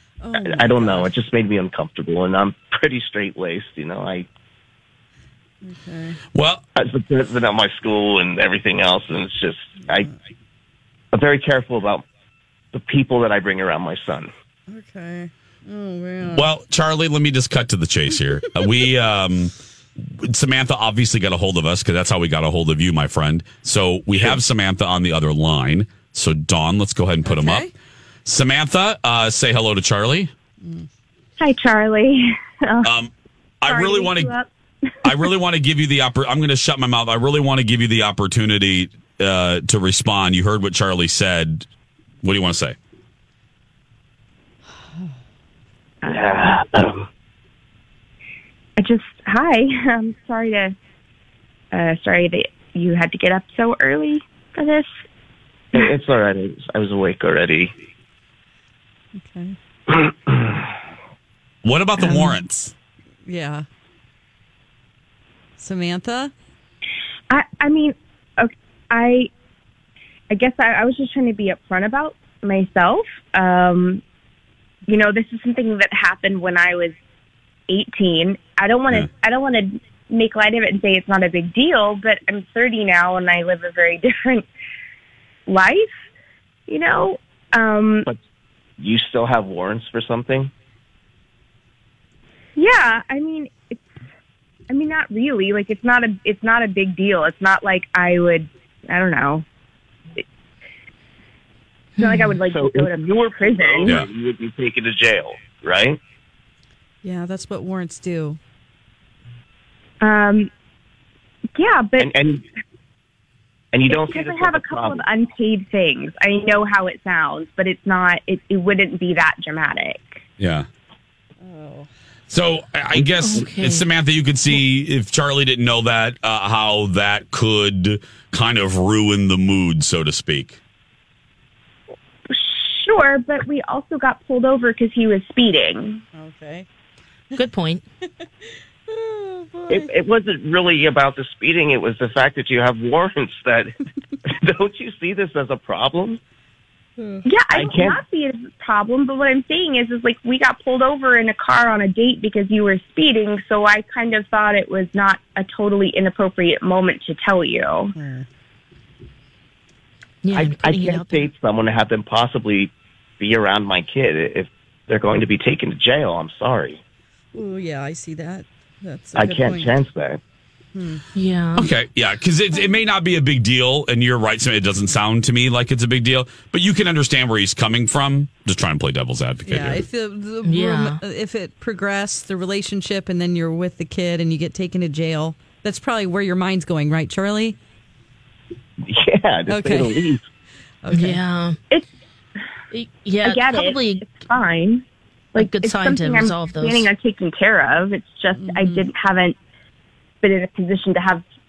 Oh, I, I don't know. It just made me uncomfortable, and I'm pretty straight laced. You know, I Well, I was the president of my school and everything else, and it's just I, I'm very careful about the people that I bring around my son. Okay. Oh man. well, Charlie, let me just cut to the chase here. Uh, we, um, Samantha obviously got a hold of us because that's how we got a hold of you, my friend. So we have Samantha on the other line. So, Dawn, let's go ahead and put him up. Okay. Samantha, uh, say hello to Charlie. Hi, Charlie. Um, I really want to. I really want to give you the oppor- I'm going to shut my mouth. I really want to give you the opportunity uh, to respond. You heard what Charlie said. What do you want to say? Yeah, um, I just hi. I'm sorry to uh, sorry that you had to get up so early for this. it- it's all right. I was- I was awake already. Okay. What about Um, the warrants? Yeah. Samantha. I I mean, okay, I I guess I, I was just trying to be upfront about myself. Um, you know, this is something that happened when I was 18. I don't want to Yeah. I don't want to make light of it and say it's not a big deal, but I'm 30 now and I live a very different life. You know, um, But you still have warrants for something? Yeah, I mean, it's, I mean, not really. Like, it's not a, it's not a big deal. It's not like I would, I don't know. It's not like I would like Hmm. So go to if you were prison. Yeah. you would be taken to jail, right? Yeah, that's what warrants do. Um, yeah, but And and and you don't see because this I have as a couple problem. of unpaid things. I know how it sounds, but it's not. It, it wouldn't be that dramatic. Yeah. So I I guess Okay. Samantha, you could see if Charlie didn't know that, uh, how that could kind of ruin the mood, so to speak. Sure, but we also got pulled over because he was speeding. Okay. Good point. It, it wasn't really about the speeding. It was the fact that you have warrants. That don't you see this as a problem? Yeah, I, I don't can't- not see it as a problem, but what I'm saying is, is like we got pulled over in a car on a date because you were speeding, so I kind of thought it was not a totally inappropriate moment to tell you. Yeah, I, I'm I putting it can't out there. date someone to have them possibly be around my kid if they're going to be taken to jail. I'm sorry. Oh yeah, I see that. That's. I I can't chance that. Yeah. Okay, yeah, because it, it may not be a big deal, and you're right. So it doesn't sound to me like it's a big deal, but you can understand where he's coming from. Just trying to play devil's advocate. Yeah, here. if the, the Yeah. rem- if it progressed the relationship and then you're with the kid and you get taken to jail, that's probably where your mind's going, right, Charlie? Yeah, to Okay. say the least. Yeah. It's- It- yeah, I get it. probably It's fine. Like good it's sign to something I'm resolve those. Mm-hmm. Planning on taking care of. It's just I didn't haven't been in a position to have